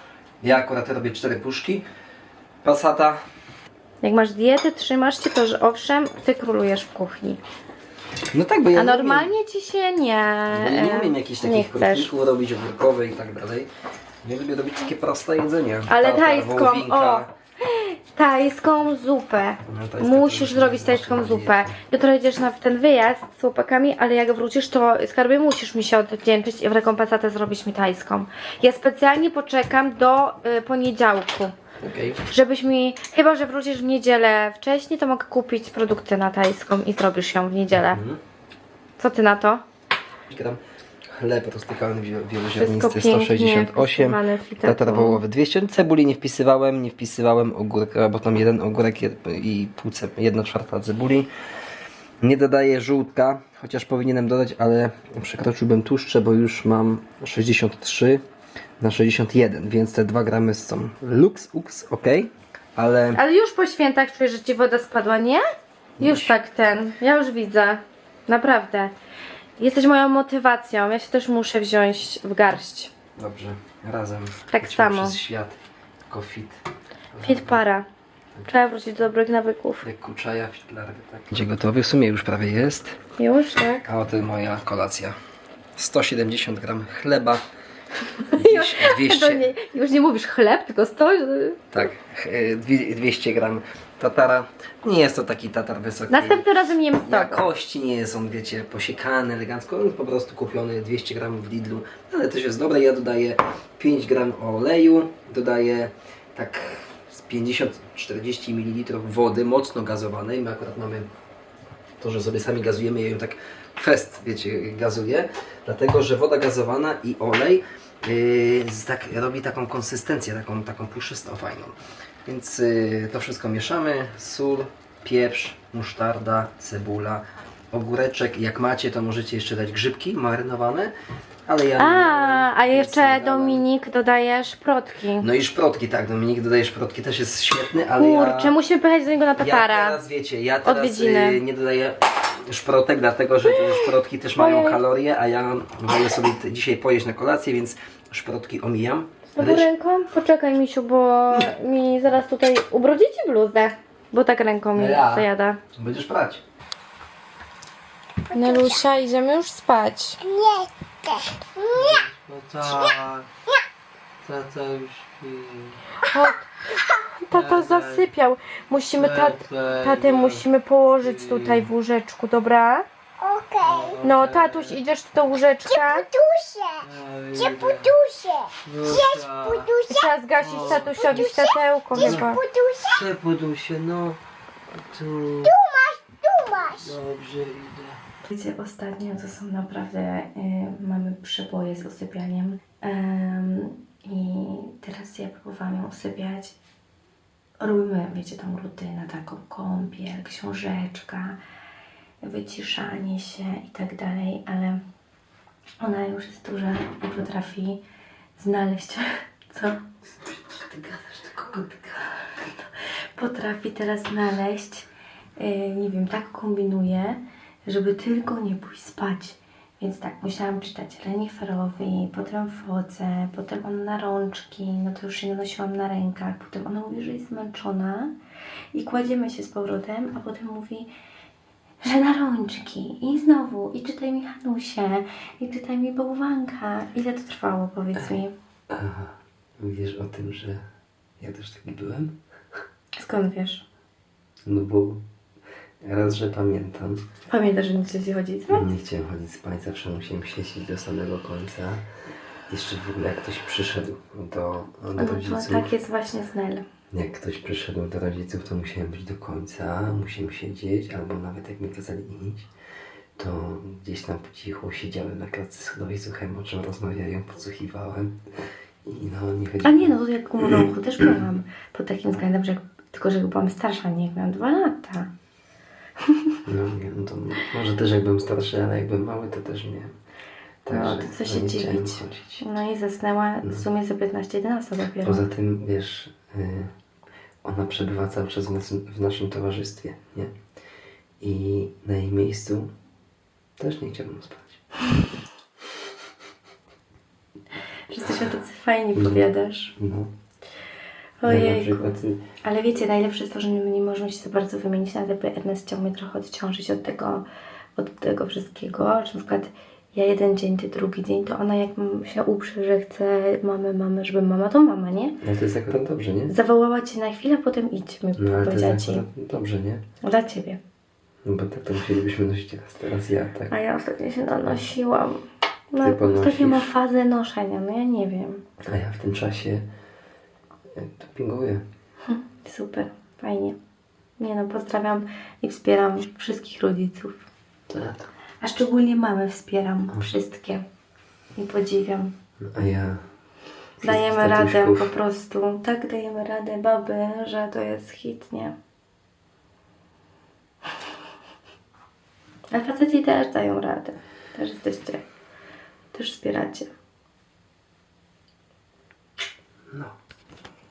Ja akurat robię cztery puszki. Pasata. Jak masz dietę, trzymasz się, to że owszem, ty królujesz w kuchni. No tak, bo ja A nie normalnie ci się nie. umiem, bo ja nie e, umiem jakichś nie takich chcesz. robić, ogórkowe i tak dalej. Nie lubię robić takie proste jedzenie. Ale Tartar, tajską, wołowinka. o. Tajską zupę. No, tajska Musisz zrobić tajską zupę. Jutro jedziesz na ten wyjazd z chłopakami, ale jak wrócisz, to skarbie musisz mi się odwdzięczyć i w rekompensatę zrobić mi tajską. Ja specjalnie poczekam do y, poniedziałku. Okej. Żebyś mi, chyba że wrócisz w niedzielę wcześniej, to mogę kupić produkty na tajską i zrobisz ją w niedzielę. Mhm. Co ty na to? Gram chleb Wszystko wieloziarnisty pięknie 168, posypane fitaką. tatar wołowy 200, cebuli nie wpisywałem, nie wpisywałem ogórka, bo tam jeden ogórek i pół jedna czwarta cebuli. Nie dodaję żółtka, chociaż powinienem dodać, ale przekroczyłbym tłuszcze, bo już mam 63 na 61, więc te 2 gramy są lux, ux, ok, ale Ale już po świętach czujesz, że ci woda spadła, nie? Już tak ten, ja już widzę. Naprawdę. Jesteś moją motywacją, ja się też muszę wziąć w garść. dobrze, razem. Tak Idźmy samo. Przez świat, jako fit. Fit para. Trzeba wrócić do dobrych nawyków. Jak kuczaja, fitlardy, tak. Będzie gotowy, w sumie już prawie jest. Już, tak? A oto moja kolacja. 170 gram chleba. 200, To nie, już nie mówisz chleb, tylko sto. tak, ch- e, dwie- 200 gram tatara. Nie jest to taki tatar wysoki. Następnym razem jem z tobą. Jakości nie są, wiecie, posiekane elegancko. On po prostu kupiony 200 gram w Lidlu. Ale też jest dobre. Ja dodaję 5 gram oleju. Dodaję tak z 50-40 ml wody mocno gazowanej. My akurat mamy to, że sobie sami gazujemy, ja ją tak fest, wiecie, gazuję, dlatego, że woda gazowana i olej tak, robi taką konsystencję, taką, taką puszystą, fajną. Więc yy, to wszystko mieszamy, sól, pieprz, musztarda, cebula, ogóreczek. Jak macie, to możecie jeszcze dać grzybki marynowane, ale ja... A, a jeszcze. Dominik dodajesz protki. No i szprotki, tak, Dominik dodaje szprotki, też jest świetny, ale ja... Kurczę, musimy pojechać do niego na Ja tatara. teraz wiecie, ja teraz Odwiedziny. y, nie dodaję szprotek, dlatego że te szprotki też mają Ojej. kalorie, a ja wolę sobie t- dzisiaj pojeść na kolację, więc szprotki omijam. Znowu Ryż, ręką? Poczekaj, misiu, bo mi zaraz tutaj ubrudzi ci bluzę. Bo tak ręką mi Ja. zajada. będziesz prać. Nelusia, idziemy już spać. Nie chcę. Nie. No tak. Tata już Chodź. Tata zasypiał. Musimy tat, tatę musimy położyć tutaj w łóżeczku, dobra? Okej. No, tatuś, idziesz tu do łóżeczka. Pudusie. Gdzie pudusie? Gdzieś pudusie? Trzeba zgasić tatusiowi światełko chyba. Pudusie? Się, no. Tu Tu masz, tu masz. dobrze idę. Wiecie, ostatnio to są naprawdę, y, mamy przeboje z usypianiem Em, i teraz ja próbowałam ją usypiać. Robimy, wiecie, tą rutynę, taką kąpiel, książeczka, wyciszanie się i tak dalej, ale ona już jest duża i potrafi znaleźć, co? Ty gadasz, tylko kotka. Potrafi teraz znaleźć, y, nie wiem, tak kombinuje, żeby tylko nie pójść spać. Więc tak, musiałam czytać Reniferowi, potem Fodze, potem ona na rączki, no to już się nosiłam na rękach, potem ona mówi, że jest zmęczona i kładziemy się z powrotem, a potem mówi, że na rączki i znowu, i czytaj mi Hanusie, i czytaj mi bałwanka. Ile to trwało, powiedz mi? Aha, wiesz o tym, że ja też taki byłem? Skąd wiesz? No bo raz, że pamiętam, Pamiętasz, że nie chcesz chodzić spać? Nie chciałem chodzić spać, zawsze musiałem siedzieć do samego końca. Jeszcze w ogóle jak ktoś przyszedł do, do No rodziców, tak jest właśnie z Nel. jak ktoś przyszedł do rodziców, to musiałem być do końca, musiałem siedzieć, albo nawet jak mi kazali iść, to gdzieś tam po cichu siedziałem na klatce schodowej, słuchałem o czym rozmawiają, podsłuchiwałem i no nie A chodziłem. nie, no to jak u też byłam pod takim względem, że jak, tylko że byłam starsza, nie jak miałam dwa lata. No nie, no to może też jak byłem starszy, ale jak byłem mały, to też nie. No, to co się dziwić. chodzić. No i zasnęła w sumie za 15-11 dopiero. Poza tym, wiesz, y, ona przebywa cały czas w naszym, w naszym towarzystwie, nie? I na jej miejscu też nie chciałbym spać. Że jesteśmy tacy fajni, powiadasz. No. Przykład, y, Ale wiecie, najlepsze jest to, że my nie możemy się za bardzo wymienić, nawet jakby Ernest chciał mnie trochę odciążyć od tego, od tego wszystkiego, że na przykład ja jeden dzień, ty drugi dzień, to ona jak się uprze, że chce mamę, mamę, żeby mama, to mama, nie? no to jest akurat dobrze, nie? Zawołała cię na chwilę, a potem idź, mi No powiedziała jest ci. dobrze, nie? Dla ciebie. No bo tak to musielibyśmy nosić teraz, teraz ja, tak. A ja ostatnio się nanosiłam. No, ostatnio mam fazę noszenia, no ja nie wiem. A ja w tym czasie dopinguję. Super, fajnie. Nie no, pozdrawiam i wspieram wszystkich rodziców. Tak. A szczególnie mamy wspieram wszystkie. I podziwiam. No, a ja... Dajemy radę po prostu. Tak dajemy radę baby, że to jest hit, nie? A faceci też dają radę. Też jesteście. Też wspieracie. No.